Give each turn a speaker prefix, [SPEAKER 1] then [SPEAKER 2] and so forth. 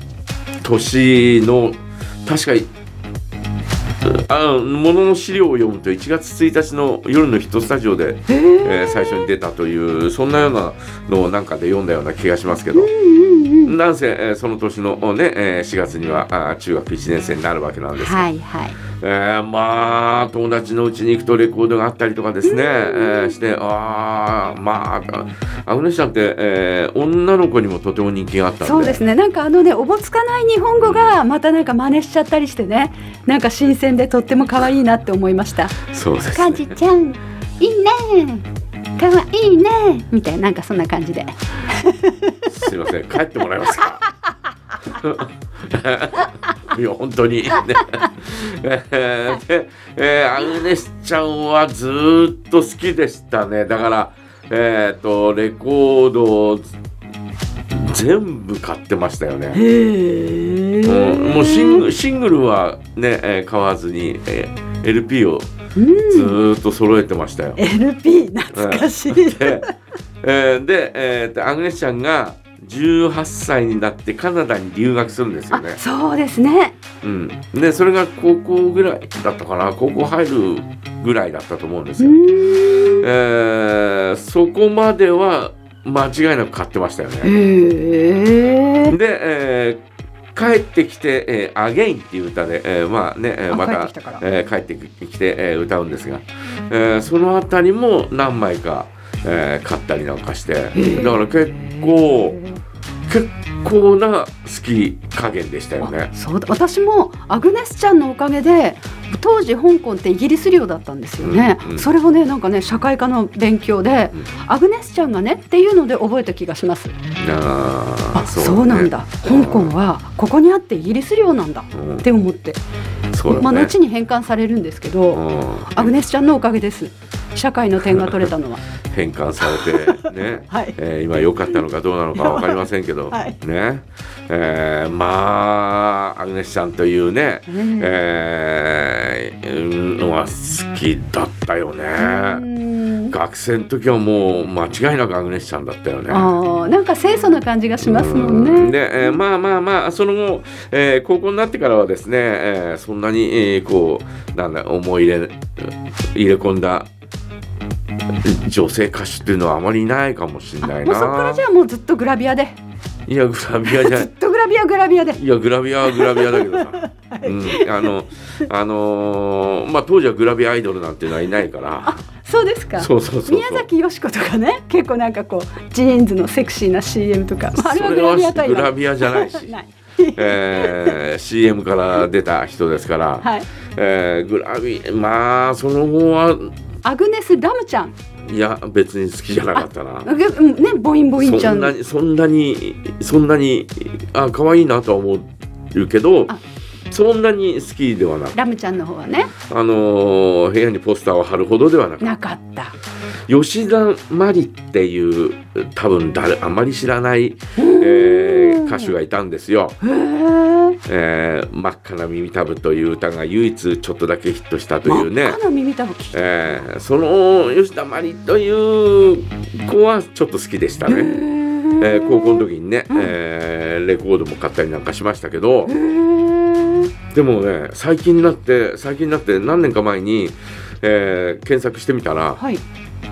[SPEAKER 1] 年の確かあものの資料を読むと1月1日の夜のヒットスタジオで、えー最初に出たというそんなようなのをなんかで読んだような気がしますけど。なんせ、えーその年のね、えー4月にはあー中学1年生になるわけなんですが。
[SPEAKER 2] はいはい。
[SPEAKER 1] えーまあ友達のうちに行くとレコードがあったりとかですね、えーしてああまあアグネスちゃんって、えー女の子にもとても人気があった
[SPEAKER 2] そうですね。なんかあのねおぼつかない日本語がまたなんか真似しちゃったりしてね。なんか新鮮でとっても可愛いなって思いました。
[SPEAKER 1] そうです
[SPEAKER 2] かじちゃんいいね。可愛いね。みたいななんかそんな感じです
[SPEAKER 1] いません。帰ってもらえますか？いや本当に、ねえーでえーアグネスちゃんはずーっと好きでしたね。だからえっ、とレコードを全部買ってましたよね。うん。もうシングシングルはね、えー買わずに、えー LP を
[SPEAKER 2] うん
[SPEAKER 1] ずーっと揃えてましたよ。
[SPEAKER 2] LP 懐かしい、
[SPEAKER 1] で,、えーで、えーとアグネスちゃんが18歳になってカナダに留学するんですよ
[SPEAKER 2] あ
[SPEAKER 1] ね。
[SPEAKER 2] そうですね
[SPEAKER 1] うん、でそれが高校ぐらいだったかな高校入るぐらいだったと思うんです
[SPEAKER 2] う
[SPEAKER 1] よ。
[SPEAKER 2] ーん
[SPEAKER 1] えーそこまでは間違いなく買ってましたよね。で、えー帰ってきて、えーアゲインっていう歌で、えーまあね、えー
[SPEAKER 2] あ
[SPEAKER 1] また
[SPEAKER 2] 帰ってき
[SPEAKER 1] て、えー歌うんですが、えーそのあたりも何枚か、えー買ったりなんかして、だから結構、結構な好き加減でしたよね。
[SPEAKER 2] あ。そうだ私もアグネスちゃんのおかげで当時香港ってイギリス領だったんですよね、
[SPEAKER 1] うんうん。
[SPEAKER 2] それをねなんかね社会科の勉強で、
[SPEAKER 1] うん。
[SPEAKER 2] アグネスちゃんがねっていうので覚えた気がします。
[SPEAKER 1] あ
[SPEAKER 2] そう,、
[SPEAKER 1] ね。
[SPEAKER 2] なんだ。香港はここにあってイギリス領なんだ。
[SPEAKER 1] うん。
[SPEAKER 2] って思って、
[SPEAKER 1] そうだね。
[SPEAKER 2] まあ後に返還されるんですけど、
[SPEAKER 1] うん。
[SPEAKER 2] アグネスちゃんのおかげです社会の点が取れたのは。
[SPEAKER 1] 変換されてね、
[SPEAKER 2] はい。
[SPEAKER 1] えー今良かったのかどうなのか分かりませんけど、
[SPEAKER 2] はい。
[SPEAKER 1] ね、えーまあアグネスちゃんというね、
[SPEAKER 2] ね
[SPEAKER 1] えーのは好きだったよね。
[SPEAKER 2] うん。
[SPEAKER 1] 学生の時はもう間違いなくアグネスちゃんだったよね。
[SPEAKER 2] なんか清楚な感じがしますもんね。
[SPEAKER 1] うん。で、えーまあまあまあその後、えー高校になってからはですね、えーそんなに、えーこうなんだ思い入れ入れ込んだ女性歌手っていうのはあまりいないかもしれ
[SPEAKER 2] あ
[SPEAKER 1] な。い
[SPEAKER 2] もうそこから
[SPEAKER 1] な
[SPEAKER 2] じゃあもうずっとグラビアで。
[SPEAKER 1] いやグラビアじゃ。
[SPEAKER 2] ずっとグラビアグラビアで。
[SPEAKER 1] いやグラビアはグラビアだけどさ、うん、あのあのーまあ当時はグラビアアイドルなんていうのはいないから。
[SPEAKER 2] そうですか。
[SPEAKER 1] そうそうそうそう。
[SPEAKER 2] 宮崎美子とかね。結構なんかこうジーンズのセクシーな CM とか、まあ、あれはグラビア
[SPEAKER 1] グラビアじゃないし。
[SPEAKER 2] ない。
[SPEAKER 1] えー CM から出た人ですから、
[SPEAKER 2] はい。
[SPEAKER 1] えーグラビまあその後は
[SPEAKER 2] アグネス・ラムちゃん。
[SPEAKER 1] いや別に好きじゃなかったな。
[SPEAKER 2] うんねボインボインちゃん。
[SPEAKER 1] そんなにそんなにそんなにあ可愛いなとは思うけど
[SPEAKER 2] あ。
[SPEAKER 1] そんなに好きではなく
[SPEAKER 2] ラムちゃんの方はね。
[SPEAKER 1] あのー部屋にポスターを貼るほどではなく
[SPEAKER 2] なかった。
[SPEAKER 1] 吉田麻里っていう多分誰あまり知らない、えー歌手がいたんですよ。
[SPEAKER 2] へー
[SPEAKER 1] えー真っ赤な耳たぶという歌が唯一ちょっとだけヒットしたというね。
[SPEAKER 2] 真っ。赤な耳たぶき
[SPEAKER 1] えーその吉田麻里という子はちょっと好きでしたね。えー高校の時にね、
[SPEAKER 2] うん。
[SPEAKER 1] えーレコードも買ったりなんかしましたけど。でもね最近になって最近になって何年か前に、えー検索してみたら
[SPEAKER 2] はい。